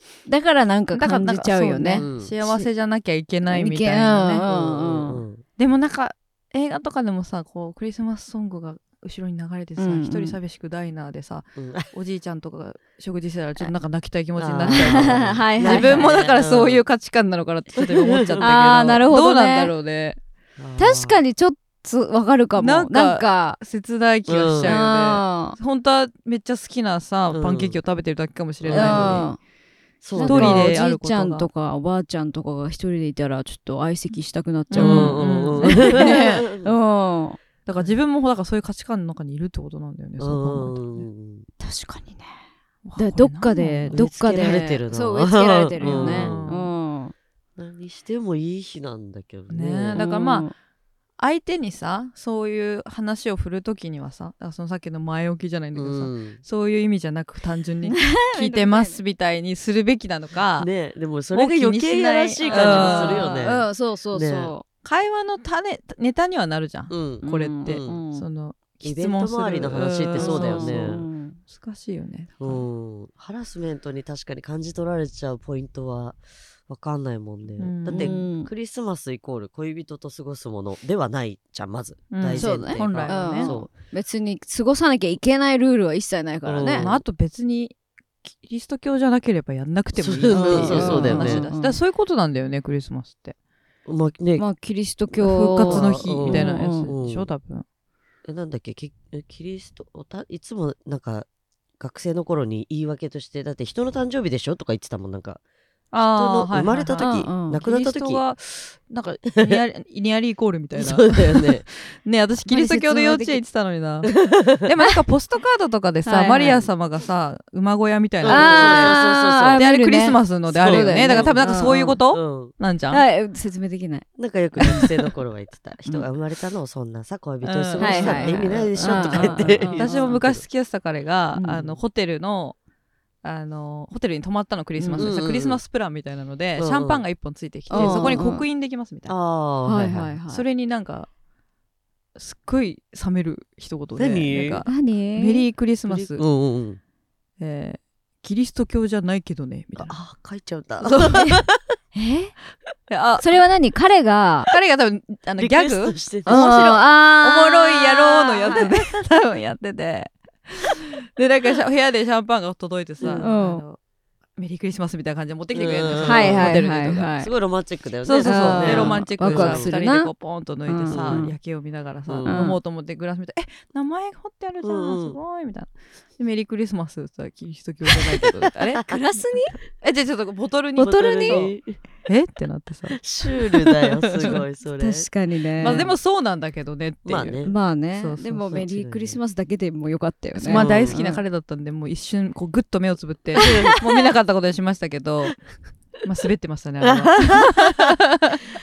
だからなんか感じちゃうよだねから。うんそう幸せじゃなきゃいけないみたいなね。うんうんうんうんでもなんか、映画とかでもさ、こう、クリスマスソングが後ろに流れてさうんうん一人寂しくダイナーでさうんおじいちゃんとかが食事してたらちょっとなんか泣きたい気持ちになっちゃうあーあーはいはいはい自分もだからそういう価値観なのかなってちょっと今思っちゃったけどあーなるほどねうなんだろうね確かににちょっとわかるかもななんんかか切ない気がしちゃうよね、うん本当はめっちゃ好きなさ、うんパンケーキを食べてるだけかもしれうないのに、んそなん一人かであるおじいことちがゃんとかおばあちゃんとかが一人でいたらちょっと相席したくなっちゃう、ううんんうんうんねうんうんだから自分もだからそういう価値観の中にいるってことなんだよね、そう考えたらね確かにねわでこれどっかでなんだろどっかで植え付けられてるなそう植え付けられてるよね、ううんん何してもいい日なんだけどねねえだからまあう相手にさそういう話を振るときにはさだからそのさっきの前置きじゃないんだけどさ、うんそういう意味じゃなく単純に聞いてますみたいにするべきなのか、ねでもそれが余計やらしい感じもするようねん、うんそうそうそう、ね会話の種ネタにはなるじゃん、うんうんこれって、うんそのイベント周りの話ってそうだよねんうんん難しいよね、うん、ハラスメントに確かに感じ取られちゃうポイントは分かんないもんね、うんだってうんクリスマスイコール恋人と過ごすものではないじゃんまずうん大前提そうだね本来はね、うんそ別に過ごさなきゃいけないルールは一切ないからね、うんまあ、あと別にキリスト教じゃなければやんなくてもいいっていうそうそうそうだよね話だしだからそういうことなんだよねクリスマスってうまあね、まあキリスト教復活の日みたいなやうんつうんでしょ多分えなんだっけキキリストおたいつもなんか学生の頃に言い訳としてだって人の誕生日でしょとか言ってたもんなんか人のあ生まれた時、はいはいはいうんうん亡くなった時キリストがなんかイニアリイニアリイコールみ たいなそうだよ ねね私キリスト教の幼稚園行ってたのになでもなんかポストカードとかではいはさいマリア様がさ馬小屋みたいなあーであれクリススマスのであるよそうだよねねだから多分なんかそういうことうんなんじゃんはい説明できないなんかよく学生の頃は言ってた人が生まれたのをそんなさ恋人と過ごしたって意味ないでしうょんとか言ってうんうんうん私も昔付き合ってた彼が、うんあのホテルのあのホテルに泊まったのクリスマスでうんうんうんクリスマスプランみたいなので、うんうんシャンパンが1本ついてきて、うんうんそこに刻印できますみたいあな、あはいはいはいそれになんかすっごい冷める一言で何なんか何メリークリスマス、うんうんうんえーキリスト教じゃないけどねみたいなああ書いちゃうんだそうえであそれは何彼が彼が多分あのギャグリクエストしてて面白いおあーもろいやろうのやつで多分やっててでなんかシャ部屋でシャンパンが届いてさ、うんあのメリークリスマスみたいな感じで持ってきてくれるんですよ、うんはいはいホはテルいでとかはいすごいロマンチックだよねそうそうそう、うんでロマンチックワでクさワクす二るな人でこうポンと抜いてさ、うん夜景を見ながらさ、うん飲もうと思ってグラス見て「え名前彫ってあるじゃん、うんうんすごい」みたいなで「メリークリスマス」ってさキリスト教じゃないけどあれグラスにえじゃあちょっとボトルにボトルそうにえってなってさ、シュールだよすごいそ れ確かにねまあでもそうなんだけどねっていう、まあねまあねそうそうそうでもメリークリスマスだけでもよかったよねまあ大好きな彼だったんで、もう一瞬こうグッと目をつ ぶってもう見なかったことにしましたけどまあ滑ってましたねあれは